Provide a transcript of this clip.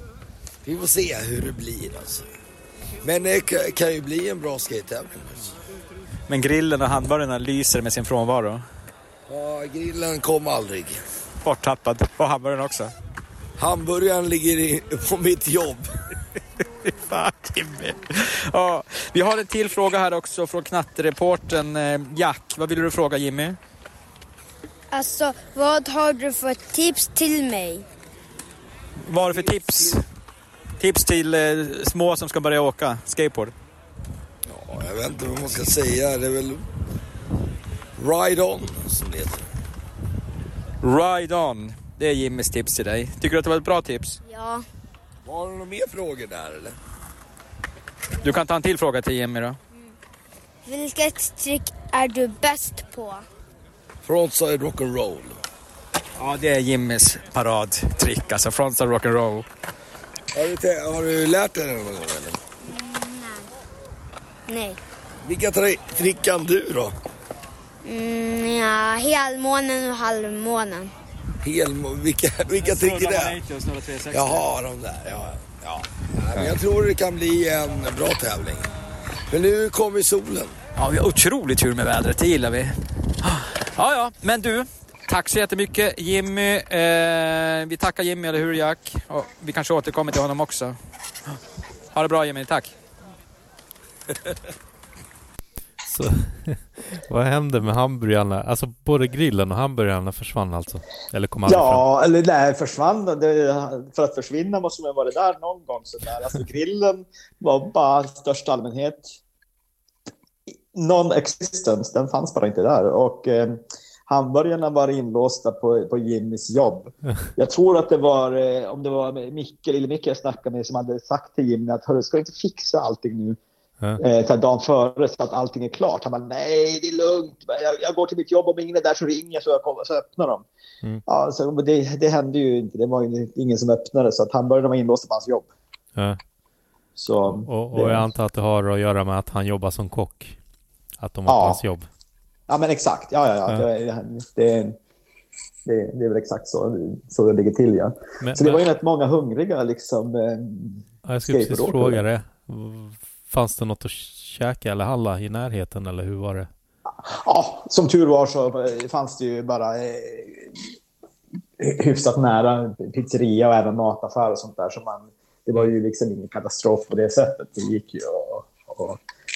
Vi får se hur det blir alltså. Men det ka- kan ju bli en bra skatetävling. Alltså. Men grillen och handbörjarna lyser med sin frånvaro. Ja, grillen kom aldrig. Borttappad. Och hamburgaren också. Hamburgaren ligger i, på mitt jobb. Fan, Jimmy. Ja, vi har en till fråga här också från knattereporten Jack. Vad ville du fråga Jimmy? Alltså, vad har du för tips till mig? Vad har du för tips? Tips till eh, små som ska börja åka skateboard. Ja, jag vet inte vad man ska säga. Det är väl Ride On som det heter. Ride on. Det är Jimmys tips till dig. Tycker du att det var ett bra tips? Ja. Har du några mer frågor där eller? Du kan ta en till fråga till Jimmy då. Vilket trick är du bäst på? Frontside Rock'n'Roll. Ja, det är Jimmys paradtrick alltså. Frontside rock'n'roll. Har du, te- har du lärt dig det någon gång eller? Nej. Vilka tri- trick kan du då? Mm, ja, helmånen och halvmånen. Hel, vilka vilka trick är det? Jaha, de där. Ja, ja. Nej, men jag tror det kan bli en bra tävling. Men nu kommer solen. Ja, vi har otroligt tur med vädret. Det gillar vi. Ja, ja, men du. Tack så jättemycket Jimmy. Eh, vi tackar Jimmy, eller hur Jack? Och vi kanske återkommer till honom också. Ha det bra Jimmy, tack. Så, vad hände med hamburgarna? Alltså både grillen och hamburgarna försvann alltså? Eller kom aldrig fram? Ja, eller nej, försvann. Det, för att försvinna måste man ha varit där någon gång. Så där. Alltså, grillen var bara i största allmänhet non-existence. Den fanns bara inte där. Och eh, hamburgarna var inlåsta på, på Jimmys jobb. Jag tror att det var, eh, om det var Micke, eller Micke jag snackade med, som hade sagt till Jimmy att "Hörru, ska du inte fixa allting nu? Ja. Eh, så här dagen före så att allting är klart. Han bara, nej det är lugnt. Jag, jag går till mitt jobb, om ingen är där så ringer jag så jag kommer, så öppnar de. Ja, så det, det hände ju inte. Det var ju ingen som öppnade så att han började vara inlåst på hans jobb. Ja. Så Och, det- och jag antar att det har att göra med att han jobbar som kock. Att de var på Ja. hans jobb. Ja, men exakt. Ja, ja, ja. Det, det, det, det är väl exakt så, så det ligger till. Ja. Men- så det var ju men- rätt många hungriga. Liksom, eh, Ja, jag skulle precis skateboardåkare. fråga det. V- Fanns det något att käka eller handla i närheten eller hur var det? ja, som tur var så eh, fanns det ju bara eh, hyfsat nära pizzeria och även mataffär och sånt där. Så man, det var ju liksom ingen katastrof på det sättet. Det gick ju att- att